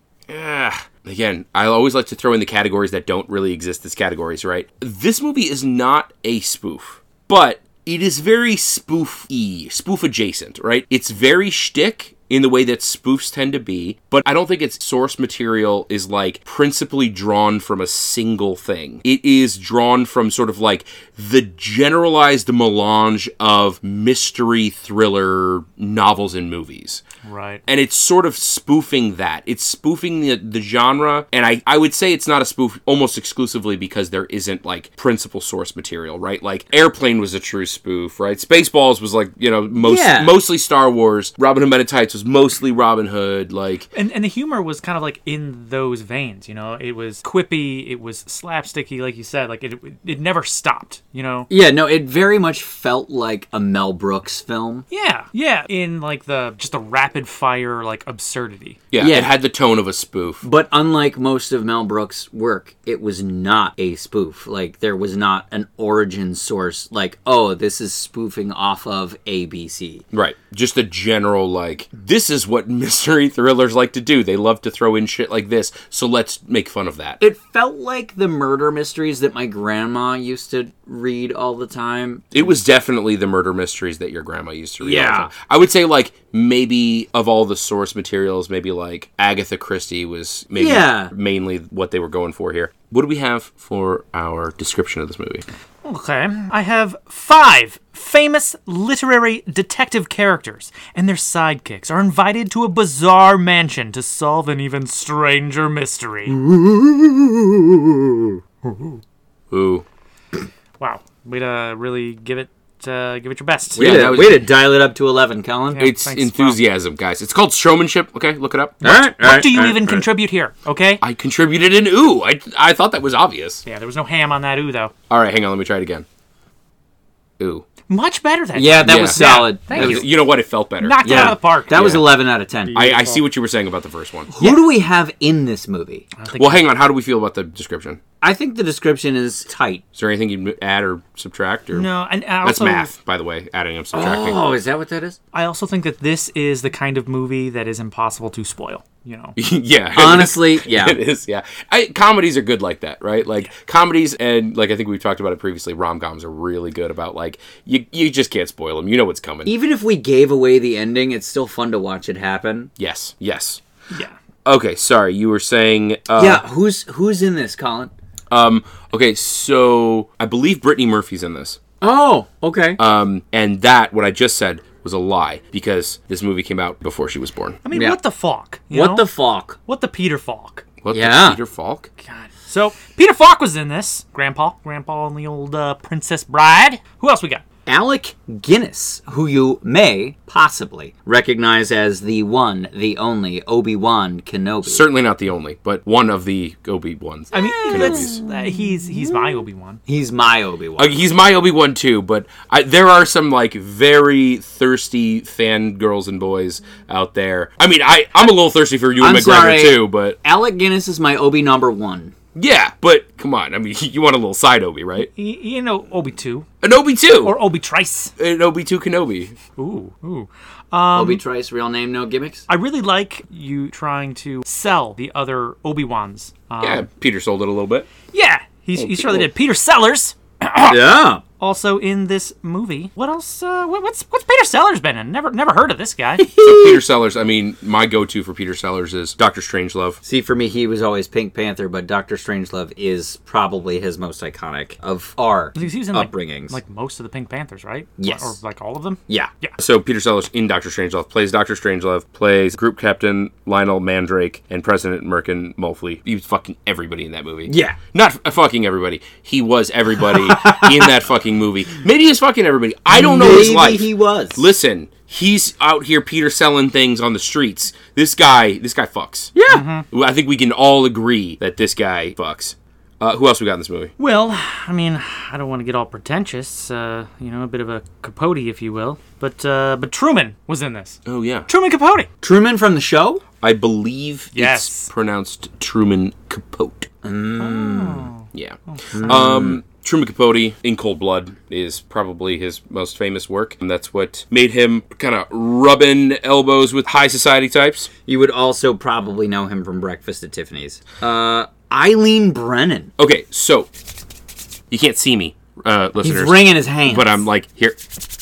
ah, again, I always like to throw in the categories that don't really exist as categories, right? This movie is not a spoof, but it is very spoof-y, spoof adjacent, right? It's very shtick in the way that spoofs tend to be, but I don't think its source material is like principally drawn from a single thing. It is drawn from sort of like the generalized melange of mystery thriller novels and movies. Right. And it's sort of spoofing that. It's spoofing the, the genre. And I, I would say it's not a spoof almost exclusively because there isn't like principal source material, right? Like Airplane was a true spoof, right? Spaceballs was like, you know, most, Yeah. mostly Star Wars. Robin Hood Men in Tights was mostly Robin Hood. Like, And, and the humor was kind of like in those veins, you know. It was quippy, it was slapsticky, like you said. Like it, it never stopped, you know. Yeah, no, it very much felt like a Mel Brooks film. Yeah, yeah. In like the just the rapid fire like absurdity. yeah, Yeah. it had the tone of a spoof. But unlike most of Mel Brooks' work, it was not a spoof. Like there was not an origin source like, "Oh, this is spoofing off of ABC." Right. Just a general, like, this is what mystery thrillers like to do. They love to throw in shit like this, so let's make fun of that. It felt like the murder mysteries that my grandma used to read all the time. It was definitely the murder mysteries that your grandma used to read. all the Yeah. time. I would say like maybe of all the source materials, maybe like Agatha Christie was maybe Yeah. mainly what they were going for here. What do we have for our description of this movie? Okay. I have five famous literary detective characters, and their sidekicks are invited to a bizarre mansion to solve an even stranger mystery. Ooh, Wow. Way to really give it uh, give it your best. Way, Yeah, to, that was- way to dial it up to 11, Colin. it's thanks. enthusiasm, guys. It's called showmanship. Okay, look it up. All right, all What right, do you all right, even all right. contribute here? Okay? I contributed an ooh. I I thought that was obvious. Yeah, there was no ham on that ooh though. All right, hang on. Let me try it again. Ooh. Much better than Yeah, that Yeah. was solid. Thank that That was, was- you know what? It felt better. knocked it Yeah, out of the park. That was Yeah. 11 out of 10. I, I see what you were saying about the first one. Who do we have in this movie? Well, hang on. How do we feel about the description? I think the description is tight. Is there anything you'd add or subtract? Or no, and I that's also, math, by the way. Adding and subtracting. Oh, is that what that is? I also think that this is the kind of movie that is impossible to spoil. You know, yeah. Honestly, It yeah. is, yeah. I, comedies are good like that, right? Like comedies, and like I think we've talked about it previously. Rom coms are really good about like you you just can't spoil them. You know what's coming. Even if we gave away the ending, it's still fun to watch it happen. yes, yes. yeah. Uh, Okay, sorry. You were saying uh, yeah, who's who's in this, Colin? Um, okay, so I believe Brittany Murphy's in this. Oh, okay. Um, and that what I just said was a lie because this movie came out before she was born. I mean, Yeah. what the fuck? you what know? the fuck? what the Peter Falk? What the- Yeah. Peter Falk. God. So Peter Falk was in this. Grandpa, Grandpa, and the old uh, Princess Bride. Who else we got? Alec Guinness, who you may possibly recognize as the one, the only Obi Wan Kenobi. Certainly not the only, but one of the Obi ones. I mean, Kenobis. that's, uh, he's he's my Obi Wan. He's my Obi Wan. Uh, he's my Obi Wan too, but I, there are some like very thirsty fangirls and boys out there. I mean, I I'm a little thirsty for you and I'm McGregor sorry. too, but Alec Guinness is my Obi number one. yeah, but come on, I mean, you want a little side Obi, right? Y- You know, Obi two An Obi two or Obi Trice. an Obi two Kenobi. Ooh, ooh. Obi Trice, real name, no gimmicks. I really like you trying to sell the other Obi Wans. Uh. Um, Yeah, Peter sold it a little bit. yeah, he's, he's really did. Peter Sellers. Yeah. also in this movie. What else? Uh, what, what's what's Peter Sellers been in? Never never heard of this guy. So Peter Sellers, I mean, my go-to for Peter Sellers is Doctor Strangelove. See, for me, he was always Pink Panther, but Doctor Strangelove is probably his most iconic of our He was in like, upbringings. like most of the Pink Panthers, right? Yes. or like all of them. yeah. So Peter Sellers in Doctor Strangelove plays Doctor Strangelove, plays Group Captain Lionel Mandrake and President Merkin Mulfley. He was fucking everybody in that movie. Yeah. Not f- uh, fucking everybody. He was everybody in that fucking movie. Maybe he's fucking everybody. I don't know his Maybe life. he was. Listen, he's out here Peter selling things on the streets. This guy, this guy fucks. Yeah. Well, I think we can all agree that this guy fucks. Uh, who else we got in this movie? Well, I mean, I don't want to get all pretentious. Uh, you know, a bit of a Capote, if you will. But uh, but Truman was in this. Uh. Oh yeah. Truman Capote. Truman from the show? I believe Yes. it's pronounced Truman Capote. Yeah. Um, Truman Capote in Cold Blood is probably his most famous work, and that's what made him kind of rubbing elbows with high society types. You would also probably know him from Breakfast at Tiffany's. Uh, Eileen Brennan. Okay, so you can't see me, uh, He's listeners, wringing his hands. but I'm like here.